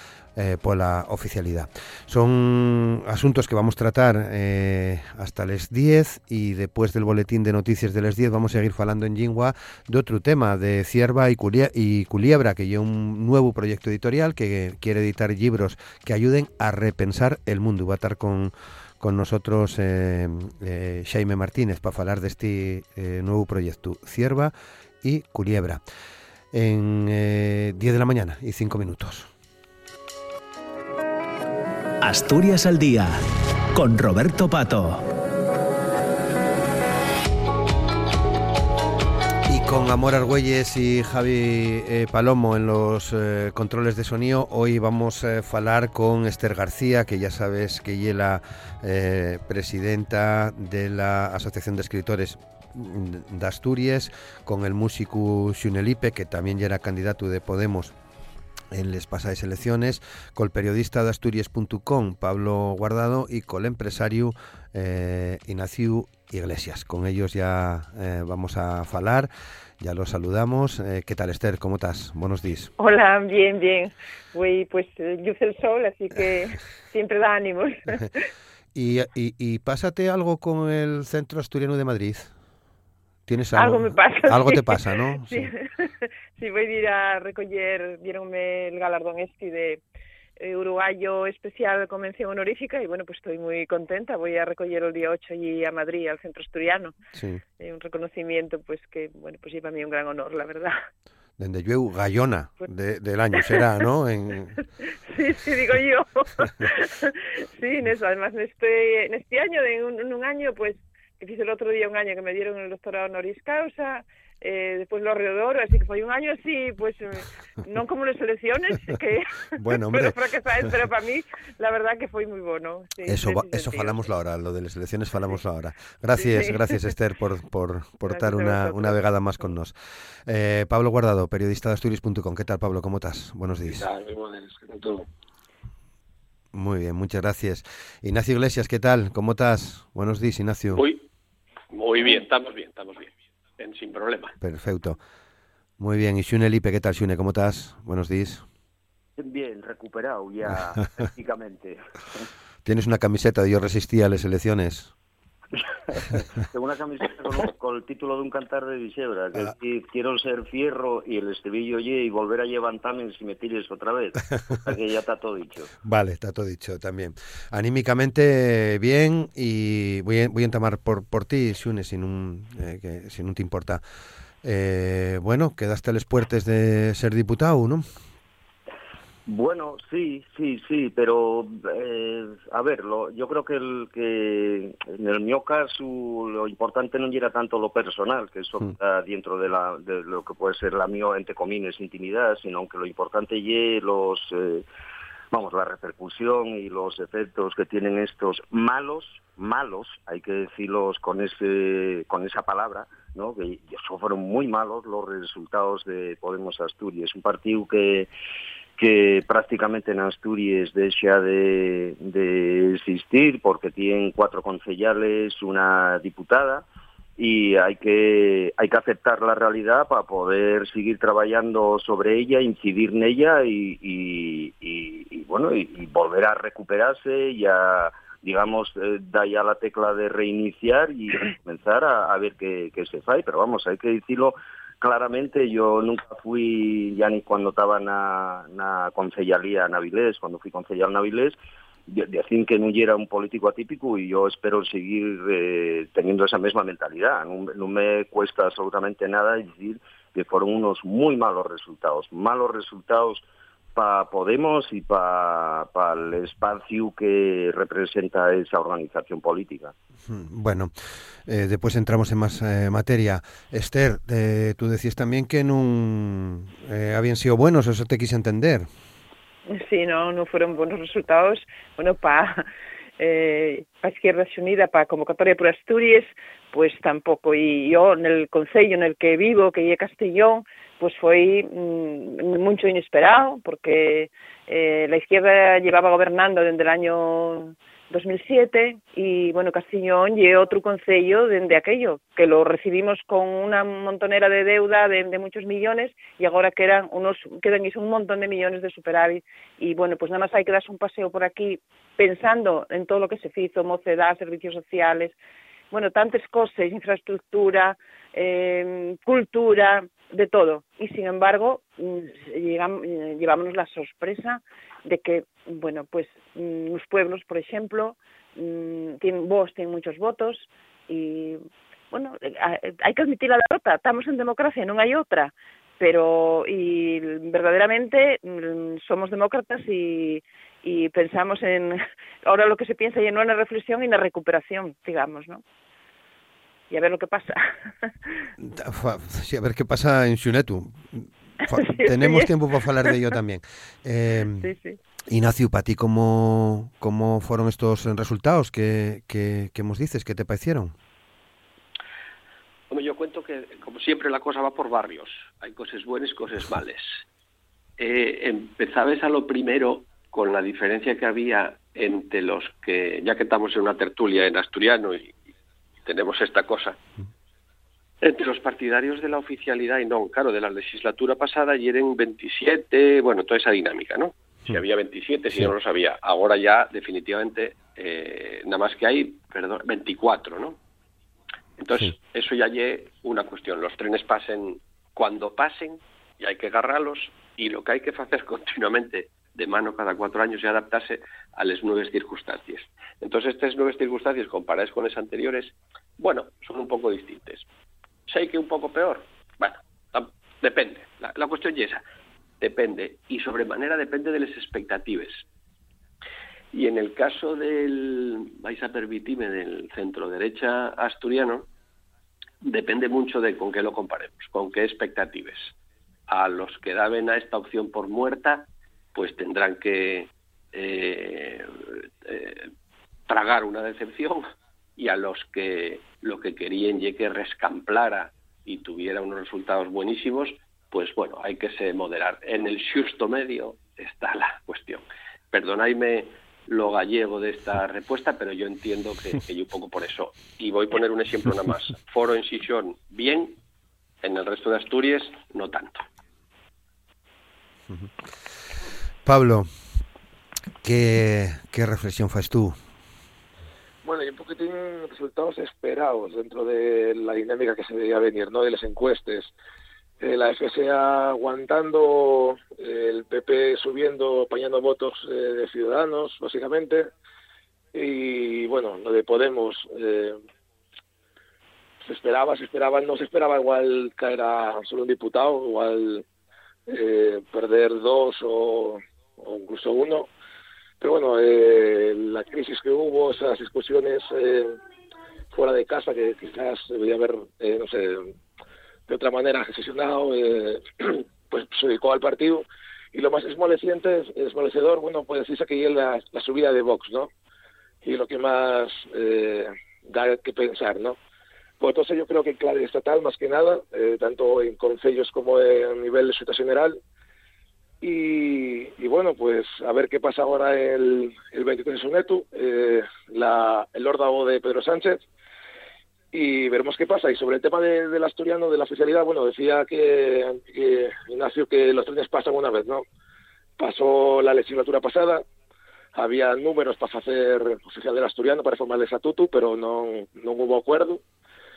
eh, por la oficialidad. Son asuntos que vamos a tratar eh, hasta las 10 y después del boletín de noticias de las 10 vamos a seguir hablando en Jingua de otro tema, de Cierva y, y Culiebra, que lleva un nuevo proyecto editorial que quiere editar libros que ayuden a repensar el mundo. Va a estar con con nosotros eh, eh, Jaime Martínez para hablar de este eh, nuevo proyecto, Cierva y Culiebra, en 10 de la mañana y 5 minutos. Asturias al día, con Roberto Pato. Con Amor Argüelles y Javi eh, Palomo en los eh, controles de sonido. Hoy vamos a hablar con Esther García, que ya sabes que es la eh, presidenta de la Asociación de Escritores de Asturias, con el músico Xunelipe, que también ya era candidato de Podemos en las pasadas elecciones, con el periodista de Asturias.com, Pablo Guardado, y con el empresario Ignacio Iglesias. Con ellos ya eh, vamos a falar, ya los saludamos. Eh, ¿Qué tal, Esther? ¿Cómo estás? Buenos días. Hola, bien, bien. Voy, pues, luce el sol, así que siempre da ánimos. y, y, y pásate algo con el Centro Asturiano de Madrid. ¿Tienes algo? Algo me pasa. Algo sí. te pasa, ¿no? Sí. sí, voy a ir a recoger, dieronme el galardón este de eh, uruguayo especial convención honorífica y bueno, pues estoy muy contenta. Voy a recoger el día 8 allí a Madrid, al Centro Asturiano. Sí. Eh, un reconocimiento pues que, bueno, pues lleva a mí un gran honor, la verdad. Dende llueu gallona de, del año será, ¿no? En... Sí, sí, digo yo. sí, en eso. Además, en este, en este año, en un, en un año, pues, que fiz el outro día un año que me dieron el doctorado honoris causa, eh, despois lo Río de Oro, así que foi un año así, pues, eh, non como las elecciones, que Bueno, hombre. pero para mí, la verdad que foi moi bueno. Sí, Eso, va- eso falamos ahora, lo de las elecciones falamos ahora. Gracias, Sí, sí. gracias Esther por, por, por Gracias estar una, una vegada más con nos. Eh, Pablo Guardado, periodista de Asturias.com. ¿Qué tal, Pablo? ¿Cómo estás? Buenos días. Muy buenas, ¿qué tal todo? Muy bien, muchas gracias. Ignacio Iglesias, ¿qué tal? ¿Cómo estás? Buenos días, Ignacio. Muy, muy bien, estamos bien, estamos bien, sin problema. Perfecto. Muy bien. Y Shune Lipe, ¿qué tal, Shune? ¿Cómo estás? Buenos días. Bien, recuperado ya prácticamente. ¿Tienes una camiseta de Yo resistí a las elecciones? Tengo una camiseta con, un- con el título de un cantar de Dixebra, que Ah. es quiero ser fierro y el estribillo y volver a levantarme si me tires otra vez. Que ya está todo dicho. Vale, está todo dicho también. Anímicamente bien y voy a, voy a entamar por, por ti, Shune, si no, eh, que, si no te importa. Eh, bueno, quedaste a las puertas de ser diputado, ¿no? Bueno, sí, sí, sí, pero eh, a ver, lo, yo creo que, el, que en el mío caso lo importante no era tanto lo personal, que eso Mm. está dentro de, la, de lo que puede ser la mío, entre comillas, intimidad, sino que lo importante ye los, eh, vamos, la repercusión y los efectos que tienen estos malos, malos, hay que decirlos con ese, con esa palabra, ¿no? Que eso fueron muy malos los resultados de Podemos Asturias, un partido que que prácticamente en Asturias deja de, existir porque tienen cuatro concejales, una diputada y hay que hay que aceptar la realidad para poder seguir trabajando sobre ella, incidir en ella y, y, y- y, bueno y, volver a recuperarse y a digamos eh, da ya la tecla de reiniciar y comenzar a, a ver qué, qué se fai, pero vamos, hay que decirlo claramente, yo nunca fui, ya ni cuando estaba na, na concellalía Navilés, cuando fui concejal Navilés, de- decían que no era un político atípico y yo espero seguir eh, teniendo esa misma mentalidad. No me cuesta absolutamente nada decir que fueron unos muy malos resultados, malos resultados para Podemos y para el espacio que representa esa organización política. Mm, Bueno, eh, después entramos en más eh, materia. Esther, eh, tú decías también que no eh, habían sido buenos, eso te quise entender. Sí, no, no fueron buenos resultados. Bueno, para eh, pa Izquierda Unida, para convocatoria por Asturias, pues tampoco. Y yo, en el concello en el que vivo, que es Castellón, pues fue mm, mucho inesperado, porque eh, la izquierda llevaba gobernando desde el año 2007 y bueno, Castellón y otro concello desde aquello, que lo recibimos con una montonera de deuda de, muchos millones y ahora quedan unos quedan un montón de millones de superávit y bueno, pues nada más hay que darse un paseo por aquí pensando en todo lo que se hizo, mocedad, servicios sociales, bueno, tantas cosas, infraestructura, eh, cultura, de todo. Y sin embargo, mm, llegam- eh, llevámonos la sorpresa de que, bueno, pues mm, los pueblos, por ejemplo, mm, tienen voz, tienen muchos votos y, bueno, hay que admitir la derrota. Estamos en democracia, no hay otra. Pero, y verdaderamente mm, somos demócratas y, y pensamos en, ahora lo que se piensa y en una reflexión y en la recuperación, digamos, ¿no? Y a ver lo que pasa. Sí, a ver qué pasa en Xunetu. Sí, Tenemos sí. tiempo para hablar de ello también. Eh, Sí, sí. Ignacio, para ti, ¿cómo, ¿cómo fueron estos resultados que, nos dices? ¿Qué te parecieron? Hombre, yo cuento que, como siempre, la cosa va por barrios. Hay cosas buenas y cosas malas. Eh, empezabas a lo primero con la diferencia que había entre los que, ya que estamos en una tertulia en asturiano y, tenemos esta cosa entre los partidarios de la oficialidad y no, claro, de la legislatura pasada y eran 27, bueno, toda esa dinámica, ¿no? Si había 27, si no lo sabía. Ahora ya definitivamente eh, nada más que hay, perdón, 24, ¿no? Entonces, eso ya es una cuestión. Los trenes pasen cuando pasen y hay que agarrarlos y lo que hay que hacer continuamente de mano cada cuatro años y adaptarse a las nuevas circunstancias. Entonces, estas nuevas circunstancias comparadas con las anteriores, bueno, son un poco distintas. ¿Sé que un poco peor? Bueno, depende. La, la cuestión es esa. Depende. Y sobremanera depende de las expectativas. Y en el caso del, vais a permitirme, del centro derecha asturiano, depende mucho de con qué lo comparemos, con qué expectativas. A los que daban a esta opción por muerta, pues tendrán que eh, eh, tragar una decepción y a los que lo que querían ya que rescamplara y tuviera unos resultados buenísimos, pues bueno, hay que se moderar. En el justo medio está la cuestión. Perdonadme lo gallego de esta respuesta, pero yo entiendo que, que yo un poco por eso. Y voy a poner un ejemplo nada más. Foro en Sisión, bien, en el resto de Asturias, no tanto. Pablo, ¿qué, qué reflexión fas tú? Bueno, y un poquitín resultados esperados dentro de la dinámica que se veía venir, ¿no? De las encuestas. Eh, la FSA aguantando, el PP subiendo, apañando votos eh, de Ciudadanos, básicamente. Y bueno, lo de Podemos, eh, se esperaba, se esperaba, no se esperaba igual caer a solo un diputado, igual eh, perder dos o, o, incluso uno. Pero bueno, eh, la crisis que hubo, esas discusiones eh, fuera de casa que quizás debería haber, eh, no sé, de otra manera gestionado, eh, pues se dedicó al partido. Y lo más esmoleciente, esmolecedor, bueno, pues decirse que es la, la subida de Vox, ¿no? Y lo que más eh, da que pensar, ¿no? Pues entonces yo creo que clave estatal, más que nada, eh, tanto en concellos como a nivel de situación general. Y, y, bueno, pues a ver qué pasa ahora el, el 23 de Soneto, eh, la, el órdago de Pedro Sánchez, y veremos qué pasa. Y sobre el tema de, del asturiano, de la oficialidad, bueno, decía que, que Ignacio que los trenes pasan una vez, ¿no? Pasó la legislatura pasada, había números para hacer oficial del asturiano, para reformar el estatuto, pero no, no hubo acuerdo